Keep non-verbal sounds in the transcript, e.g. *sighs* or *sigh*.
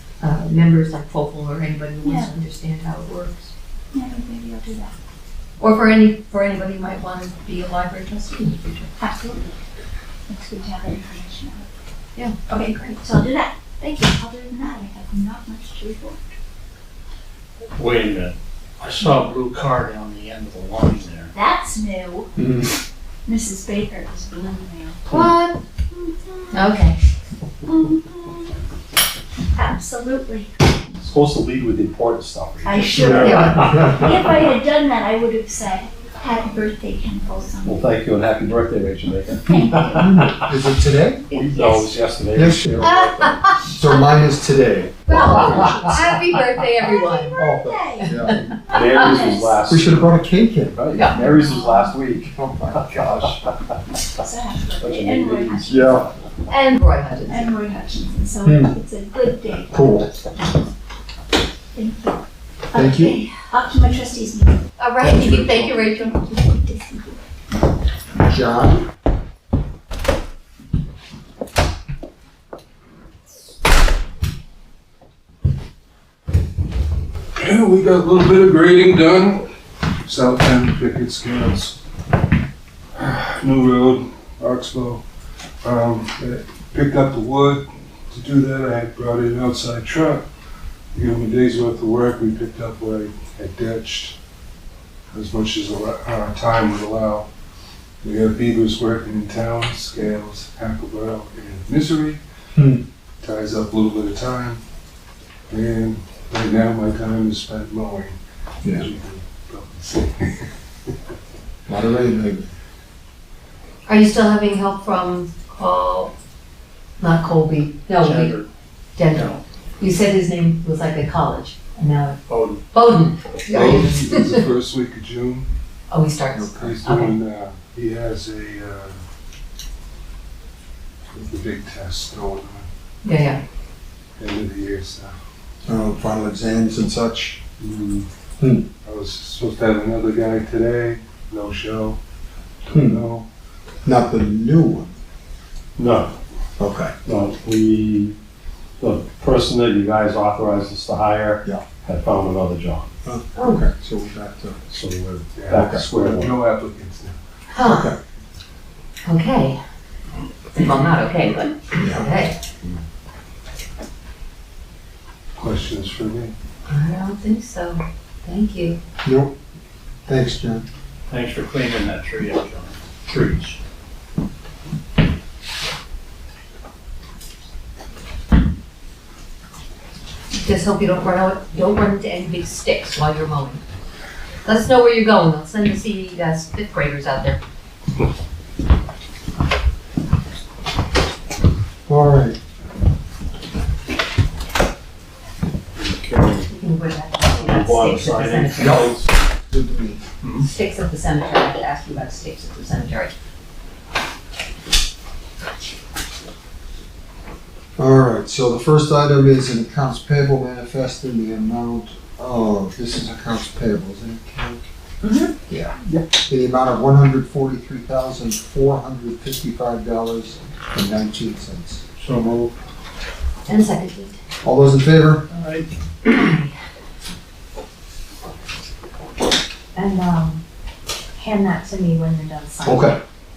uh, members like Focal or anybody who wants to understand how it works. Yeah, maybe I'll do that. Or for any, for anybody who might want to be a library trustee in the future. Absolutely. It's good to have that information. out. Yeah. Okay, great. So I'll do that. Thank you. Other than that, I have not much to report. Wait a minute. I saw a blue car down the end of the line there. That's new. Mm. Mrs. Baker is blue now. What? Okay. Mm-hmm. Absolutely. Supposed to lead with the important stuff. I should have. Well, If I had done that, I would have said, happy birthday, Ken Folsom. thank you and happy birthday, Rachel Bacon. Thank you. Is it today? No, it was yesterday. Yes, yeah. So mine is today. Well, happy birthday, everyone. Oh, Yay. yeah. Mary's was last. We should have brought a cake in. Right, Yeah. Mary's was last week. *laughs* Oh my gosh. So happy Such birthday. a And neat Roy meeting. Hutchinson. Yeah, And Roy Hutchinson. And Roy Hutchinson. So Hmm. it's a good day. cool. Thank you. Thank you. Okay, Up to my trustees meeting. All right, thank you, thank you, Rachel. John? Yeah, we got a little bit of grading done. South End Picket Scales. *sighs* New Road, Oxbow. Um, I picked up the wood. To do that, I had brought in an outside truck. You know, a day's worth of work, we picked up what I had ditched as much as al- uh, time would allow. We have beavers working in town, Scales, Hackleboro, and Misery. Hmm. Ties up a little bit of time. And Right now, my time is spent mowing. as Yeah. you can probably see. Not maybe. Are you still having help from Col, not Colby? No, we- Senator Denver. You said his name was like a college, and now Bowden. Bowden. Well, It was the first week of June. Oh, he starts. He's doing, uh, he has a, uh, the big test going on, Yeah, yeah. end of the year stuff. Uh, final exams and such. Hmm. I was supposed to have another guy today, no show, Hmm. don't know. Not the new one. No, Okay. no, we, the person that you guys authorized us to hire Yeah. had found another job. Okay, so we're back to. So we're Yeah, back to square one. No applicants now. Huh, okay. Well, not okay, but Yeah. okay. Questions for me? I don't think so. Thank you. Nope. Thanks, John. Thanks for cleaning that tree up, John. Trees. Just hope you don't run out, don't run into any big sticks while you're mowing. Let us know where you're going. I'll send the CE guys, fifth graders out there. All right. You can wear that. Lawn Sticks at the signing. cemetery. Good to meet Sticks at the cemetery. I have to ask you about sticks at the cemetery. you. All right, so the first item is an accounts payable manifest in the amount of, this is accounts payable, isn't it, Kate? Mhm. Yeah. In the amount of one hundred forty-three thousand, four hundred fifty-five dollars and nineteen cents. So moved. And seconded. All those in favor? All right. And um, hand that to me when you're done signing. Okay.